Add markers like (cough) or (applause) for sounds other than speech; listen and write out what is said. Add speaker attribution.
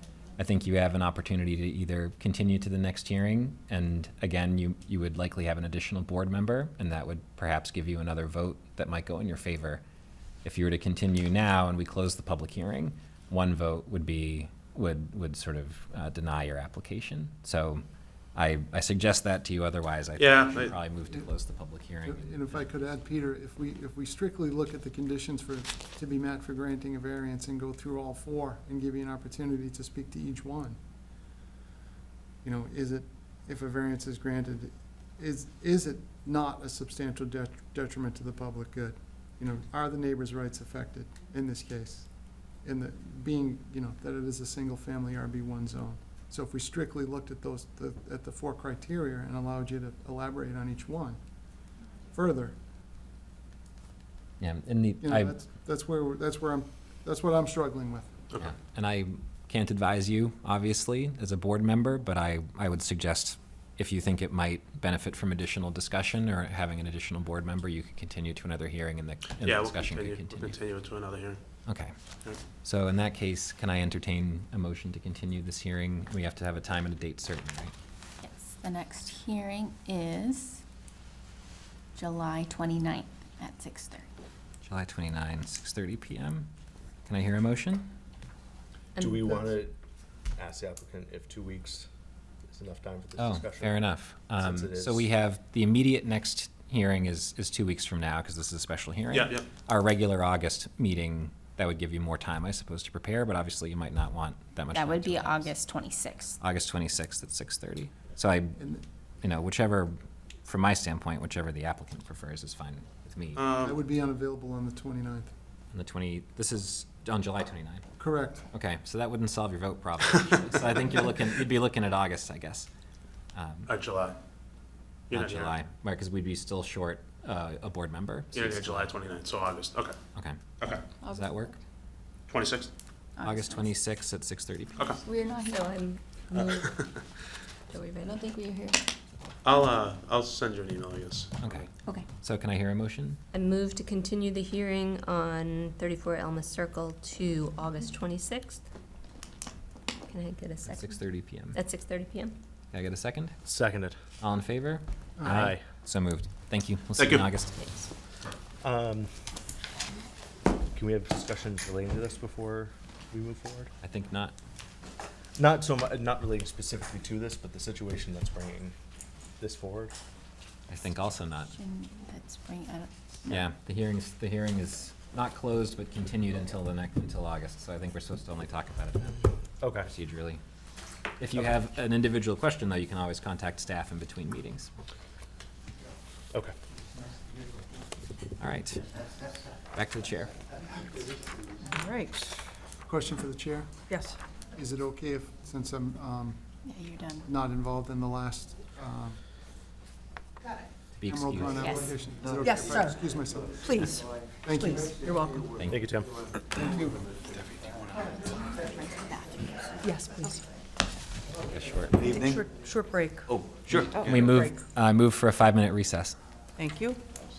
Speaker 1: I think you have an opportunity to either continue to the next hearing, and again, you, you would likely have an additional board member, and that would perhaps give you another vote that might go in your favor. If you were to continue now and we close the public hearing, one vote would be, would, would sort of uh, deny your application. So I, I suggest that to you, otherwise I think
Speaker 2: Yeah,
Speaker 1: we should
Speaker 2: I-
Speaker 1: probably move to close the public hearing.
Speaker 3: And if I could add, Peter, if we, if we strictly look at the conditions for, to be met for granting a variance and go through all four and give you an opportunity to speak to each one. You know, is it, if a variance is granted, is, is it not a substantial det- detriment to the public good? You know, are the neighbors' rights affected in this case? In the, being, you know, that it is a single-family RB one zone. So if we strictly looked at those, the- at the four criteria and allowed you to elaborate on each one, further.
Speaker 1: Yeah, and the,
Speaker 3: You
Speaker 1: I.
Speaker 3: know, that's, that's where, we're- that's where I'm, that's what I'm struggling with.
Speaker 1: Yeah. And I can't advise you, obviously, as a board member, but I, I would suggest if you think it might benefit from additional discussion or having an additional board member, you could continue to another hearing and the, and the
Speaker 2: Yeah, we'll
Speaker 1: discussion
Speaker 2: continue,
Speaker 1: could
Speaker 2: we'll
Speaker 1: continue.
Speaker 2: continue it to another hearing.
Speaker 1: Okay.
Speaker 2: Yep.
Speaker 1: So in that case, can I entertain a motion to continue this hearing? We have to have a time and a date certain, right?
Speaker 4: Yes, the next hearing is July 29th at 6:30.
Speaker 1: July 29, 6:30 PM. Can I hear a motion?
Speaker 5: Do
Speaker 6: And
Speaker 5: we want to
Speaker 3: that's-
Speaker 5: ask the applicant if two weeks is enough time for this
Speaker 1: Oh,
Speaker 5: discussion?
Speaker 1: fair enough. Um,
Speaker 5: Since it
Speaker 1: So
Speaker 5: is-
Speaker 1: we have, the immediate next hearing is, is two weeks from now, because this is a special hearing.
Speaker 2: Yeah, yeah.
Speaker 1: Our regular August meeting, that would give you more time, I suppose, to prepare, but obviously you might not want that much.
Speaker 4: That
Speaker 1: time
Speaker 4: would be
Speaker 1: till
Speaker 4: August 26th.
Speaker 1: August 26th at 6:30. So I,
Speaker 3: And
Speaker 1: you know, whichever, from my standpoint, whichever the applicant prefers is fine with me. On
Speaker 3: I
Speaker 2: Um,
Speaker 3: would be unavailable on the 29th.
Speaker 1: the 20, this is on July 29.
Speaker 3: Correct.
Speaker 1: Okay, so that wouldn't solve your vote problem. (laughs) So I think you're looking, you'd be looking at August, I guess. Um,
Speaker 2: or uh, July. You're
Speaker 1: Not
Speaker 2: here.
Speaker 1: July, right, because we'd be still short uh, a board member. so
Speaker 2: You're not
Speaker 1: it's
Speaker 2: here July twenty-ninth, so August, okay,
Speaker 1: still- Okay,
Speaker 2: okay.
Speaker 1: does that work?
Speaker 2: Twenty-sixth?
Speaker 1: August 26th at 6:30 PM.
Speaker 2: Okay.
Speaker 6: We're not here. So I'm
Speaker 2: Uh.
Speaker 6: moved. Joey, but I don't think we're here.
Speaker 2: (laughs) I'll, uh, I'll send you an email, I guess.
Speaker 1: Okay,
Speaker 4: Okay.
Speaker 1: so can I hear a motion?
Speaker 6: I move to continue the hearing on 34 Elma Circle to August 26th. Can I get a
Speaker 1: At
Speaker 6: second?
Speaker 1: 6:30 PM. Can
Speaker 6: At 6:30 PM?
Speaker 1: I get a second?
Speaker 5: Seconded.
Speaker 1: All in favor?
Speaker 5: Aye.
Speaker 1: So moved. Thank you. We'll see
Speaker 2: Thank
Speaker 1: you in
Speaker 2: you.
Speaker 1: August.
Speaker 6: Thanks.
Speaker 5: Um, Can we have discussions relating to this before we move forward?
Speaker 1: I think not.
Speaker 5: Not so mu, not relating specifically to this, but the situation that's bringing this forward.
Speaker 1: I think also not.
Speaker 4: Can- Let's bring, I don't- no.
Speaker 1: Yeah, the hearings, the hearing is not closed, but continued until the next, until August. So I think we're supposed to only talk about it then,
Speaker 5: Okay.
Speaker 1: procedurally. If you have an individual question, though, you can always contact staff in between meetings.
Speaker 5: Okay.
Speaker 1: All right. Back to the chair.
Speaker 7: All right,
Speaker 3: Question for the chair.
Speaker 7: yes.
Speaker 3: Is it okay if, since I'm um,
Speaker 4: Yeah, you're done.
Speaker 3: not involved in the last um,
Speaker 1: Be
Speaker 3: Emerald Run
Speaker 1: excused.
Speaker 4: Yes.
Speaker 3: application? is it okay
Speaker 7: Yes,
Speaker 3: if I
Speaker 7: sir.
Speaker 3: Excuse myself.
Speaker 7: Please,
Speaker 3: Thank you.
Speaker 7: please, you're welcome.
Speaker 5: Thank you, Tim.
Speaker 7: Yes, please.
Speaker 1: A short-
Speaker 7: Take short- Short break. Oh,
Speaker 1: We move, I move for a five-minute recess.
Speaker 7: Thank you.